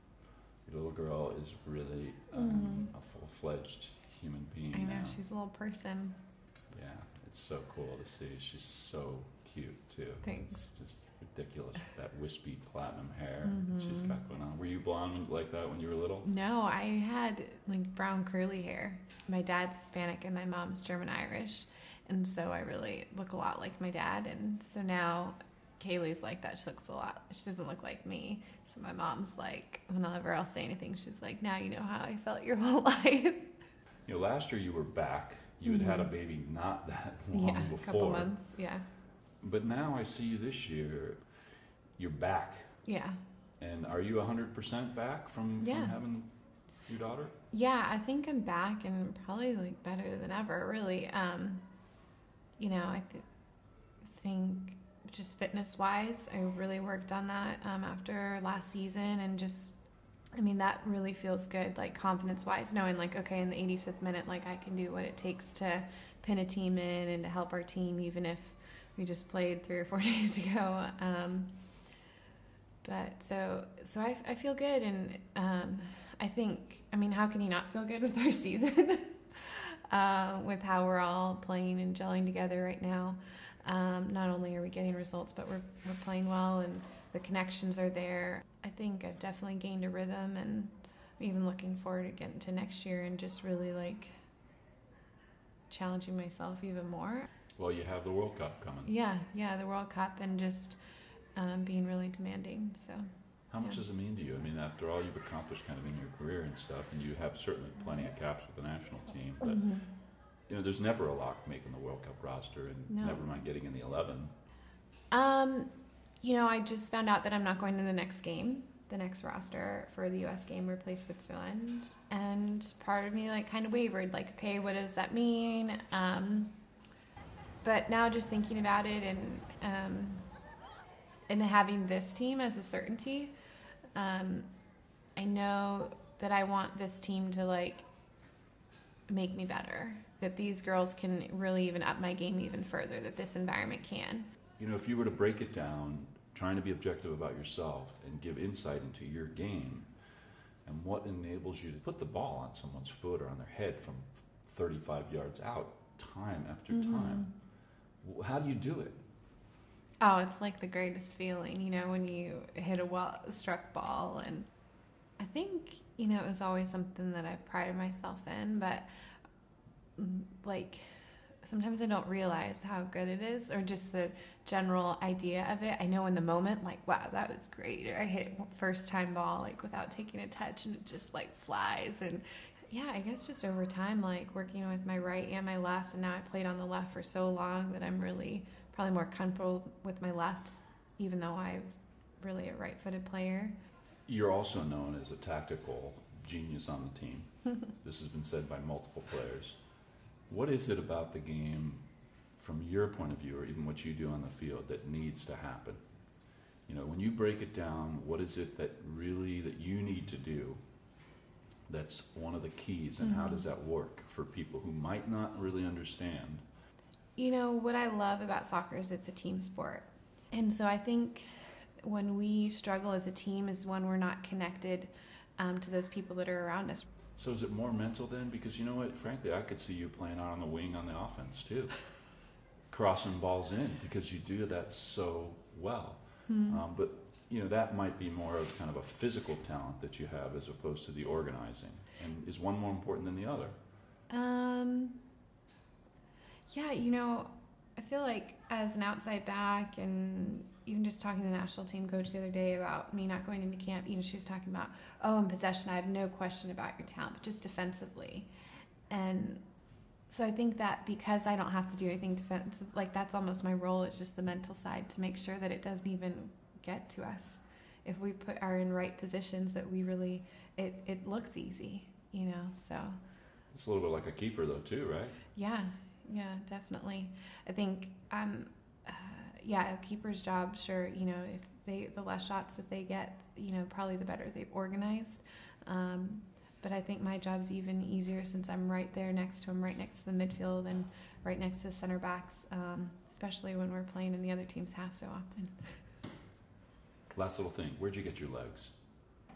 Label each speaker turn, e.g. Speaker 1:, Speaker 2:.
Speaker 1: Your little girl is really um, a full fledged human being.
Speaker 2: Mm-hmm. I know
Speaker 1: now.
Speaker 2: she's a little person.
Speaker 1: Yeah, it's so cool to see. She's so cute too.
Speaker 2: Thanks.
Speaker 1: It's just ridiculous that wispy platinum hair she's
Speaker 2: Mhm.
Speaker 1: got going on. Were you blonde like that when you were little?
Speaker 2: No, I had like brown curly hair. My dad's Hispanic and my mom's German Irish. And so I really look a lot like my dad. And so now Kaylee's like that. She looks a lot, she doesn't look like me. So my mom's like, whenever I'll say anything, she's like, now you know how I felt your whole life.
Speaker 1: You know, last year you were back. You had had a baby not that long
Speaker 2: Mm-hmm. yeah, a
Speaker 1: before.
Speaker 2: couple months. Yeah.
Speaker 1: But now I see you this year. You're back.
Speaker 2: Yeah.
Speaker 1: And are you 100% back from,
Speaker 2: Yeah.
Speaker 1: from having your daughter?
Speaker 2: Yeah, I think I'm back and probably like better than ever, really. Um, you know, I th- think just fitness wise, I really worked on that um, after last season and just, I mean, that really feels good, like confidence wise, knowing like, okay, in the 85th minute, like I can do what it takes to pin a team in and to help our team, even if we just played three or four days ago. Um, but so, so I, I feel good and, um, I think, I mean, how can you not feel good with our season? uh, with how we're all playing and gelling together right now. Um, not only are we getting results, but we're, we're playing well and the connections are there. I think I've definitely gained a rhythm and I'm even looking forward to getting to next year and just really like challenging myself even more.
Speaker 1: Well, you have the World Cup coming.
Speaker 2: Yeah, yeah, the World Cup and just um, being really demanding. So.
Speaker 1: How much
Speaker 2: Yeah.
Speaker 1: does it mean to you? I mean, after all you've accomplished kind of in your career and stuff, and you have certainly plenty of caps with the national team, but
Speaker 2: Mhm.
Speaker 1: You know, there's never a lock making the World Cup roster, and
Speaker 2: No.
Speaker 1: never mind getting in the 11.
Speaker 2: Um, you know, I just found out that I'm not going to the next game, the next roster for the U.S. game. We play Switzerland, and part of me like kind of wavered, like, okay, what does that mean? Um, but now just thinking about it and um, and having this team as a certainty, um, I know that I want this team to like make me better. That these girls can really even up my game even further. That this environment can.
Speaker 1: You know, if you were to break it down, trying to be objective about yourself and give insight into your game and what enables you to put the ball on someone's foot or on their head from 35 yards out time after
Speaker 2: Mhm.
Speaker 1: time, how do you do it?
Speaker 2: Oh, it's like the greatest feeling, you know, when you hit a well struck ball. And I think, you know, it was always something that I prided myself in, but like sometimes I don't realize how good it is or just the general idea of it. I know in the moment, like, wow, that was great. Or I hit first time ball, like without taking a touch and it just like flies. And yeah, I guess just over time, like working with my right and my left. And now I played on the left for so long that I'm really probably more comfortable with my left, even though I was really a right footed player.
Speaker 1: You're also known as a tactical genius on the team. this has been said by multiple players. What is it about the game, from your point of view, or even what you do on the field, that needs to happen? You know, when you break it down, what is it that really that you need to do? That's one of the keys, and how
Speaker 2: Mhm.
Speaker 1: does that work for people who might not really understand?
Speaker 2: You know, what I love about soccer is it's a team sport. And so I think when we struggle as a team is when we're not connected um, to those people that are around us.
Speaker 1: So is it more mental then? Because you know what, frankly, I could see you playing out on the wing on the offense too, crossing balls in because you do that so well.
Speaker 2: Hmm.
Speaker 1: Um, but you know that might be more of kind of a physical talent that you have as opposed to the organizing. And is one more important than the other?
Speaker 2: Um, yeah, you know, I feel like as an outside back, and even just talking to the national team coach the other day about me not going into camp, you know, she was talking about, oh, in possession, I have no question about your talent, but just defensively. And so I think that because I don't have to do anything defensive, like that's almost my role. It's just the mental side to make sure that it doesn't even get to us. If we put are in right positions, that we really it it looks easy, you know. So.
Speaker 1: It's a little bit like a keeper though too, right?
Speaker 2: Yeah, yeah, definitely. I think um, yeah, a keeper's job. Sure, you know, if they the less shots that they get, you know, probably the better they've organized. Um, but I think my job's even easier since I'm right there next to him, right next to the midfield, and right next to center backs. Um, especially when we're playing in the other team's half so often.
Speaker 1: Last little thing. Where'd you get your legs?